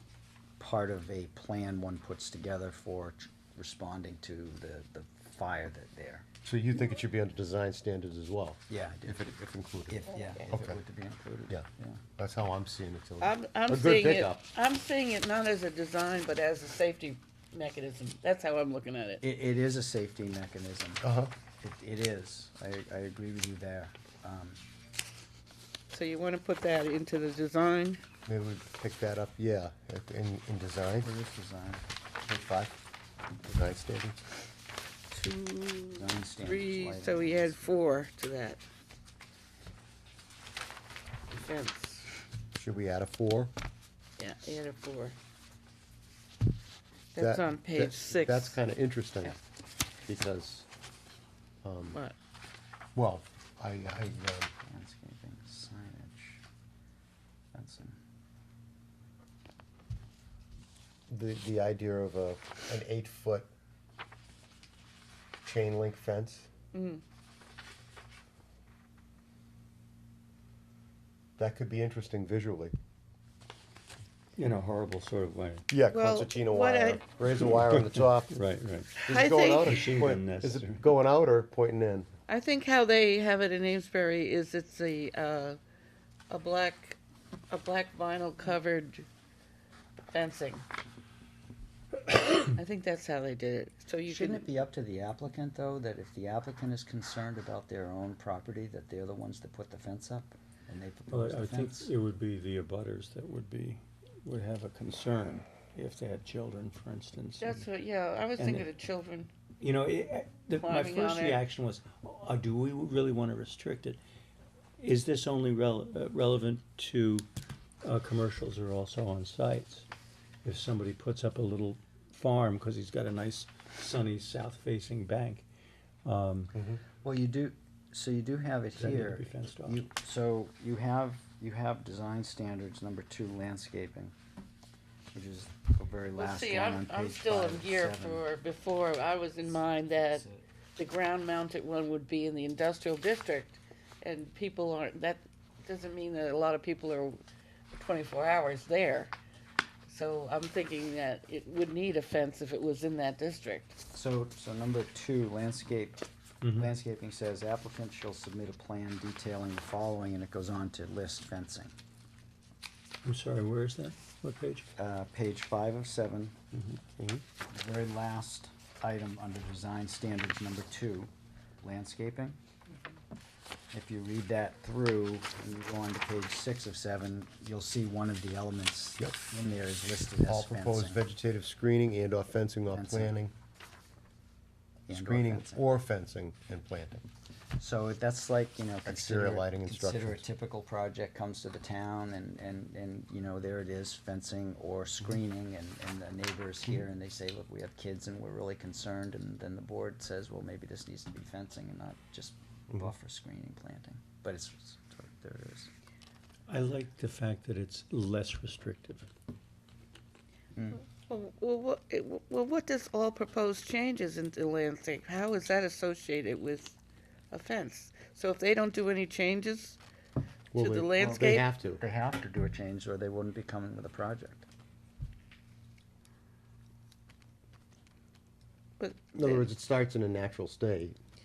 part of a plan one puts together for tr- responding to the, the fire that there. So you think it should be under design standards as well? Yeah, I do. If it, if included? If, yeah, if Okay. it were to be included. Yeah. That's how I'm seeing it, Tilly. I'm, I'm A good seeing it, pickup. I'm seeing it not as a design, but as a safety mechanism. That's how I'm looking at it. It, it is a safety mechanism. Uh-huh. It, it is. I, I agree with you there. Um, So you wanna put that into the design? Maybe we pick that up, yeah, at- in, in design, where is design? page five, design standards. Two, standards, three, lighting. so we add four to that. Defense, Should we add a four? yeah, add a four. That- That's on that- page six. That's kind of interesting, Yeah. because, What? well, I, I, um, Landscaping, signage. That's, a- the, the idea of a, an eight-foot chain link fence. Mm. That could be interesting visually. In a horrible sort of way. Yeah, Well, concertina what wire, razor wire on the top. Right, right. Is I it going think- out or It's even point- Is necessary. it going out or pointing in? I think how they have it in Amesbury is it's a, uh, a black, a black vinyl covered fencing. I think that's how they did it, so you shouldn't it can, be up to the applicant, though, that if the applicant is concerned about their own property, that they're the ones that put the fence up? And they propose But the I think fence? it would be the abutters that would be, would have a concern if they had children, for instance. and- that's what, yeah, I was And thinking it- of children. You know, it, I- the, my Climbing first on it. reaction was, uh, do we really want to restrict it? Is this only rel- uh, relevant to uh, commercials or also on sites? If somebody puts up a little farm because he's got a nice sunny south-facing bank, Well, you do, so you do have it Then it'd here. be fenced off. You, so you have, you have design standards, number two, landscaping, which is the very Well, last see, one on I'm, I'm page still five in of gear seven. for, before, I was in mind that the ground mounted one would be in the industrial district, and people aren't, that doesn't mean that a lot of people are twenty-four hours there. So I'm thinking that it would need a fence if it was in that district. So, so number two, landscape, Mhm. landscaping says applicant shall submit a plan detailing the following, and it goes on to list fencing. I'm sorry, where is that? What page? Uh, page five of seven, Mm-hmm. the very last item under design standards, number two, landscaping. If you read that through and you go on to page six of seven, you'll see one of the elements Yep. in there is listed as All proposed fencing. vegetative screening and or fencing or Fencing. planting, and/or screening fencing. or fencing and planting. So it- that's like, you know, consider, lighting consider a instructions. typical project comes to the town and, and, and, you know, there it is, fencing or screening and, and the neighbors here and they say, look, we have kids and we're really concerned and then the board says, well, maybe this needs to be fencing and not just buffer screening planting, but it's, it's- there it is. I like the fact that it's less restrictive. Well, what, well, what does all proposed changes in the landscape, how is that associated with a fence? So if they don't do any changes Well, to they- the well, landscape? They have to. They have to do a change or they wouldn't be coming with a project. But In other words, it starts in a natural state.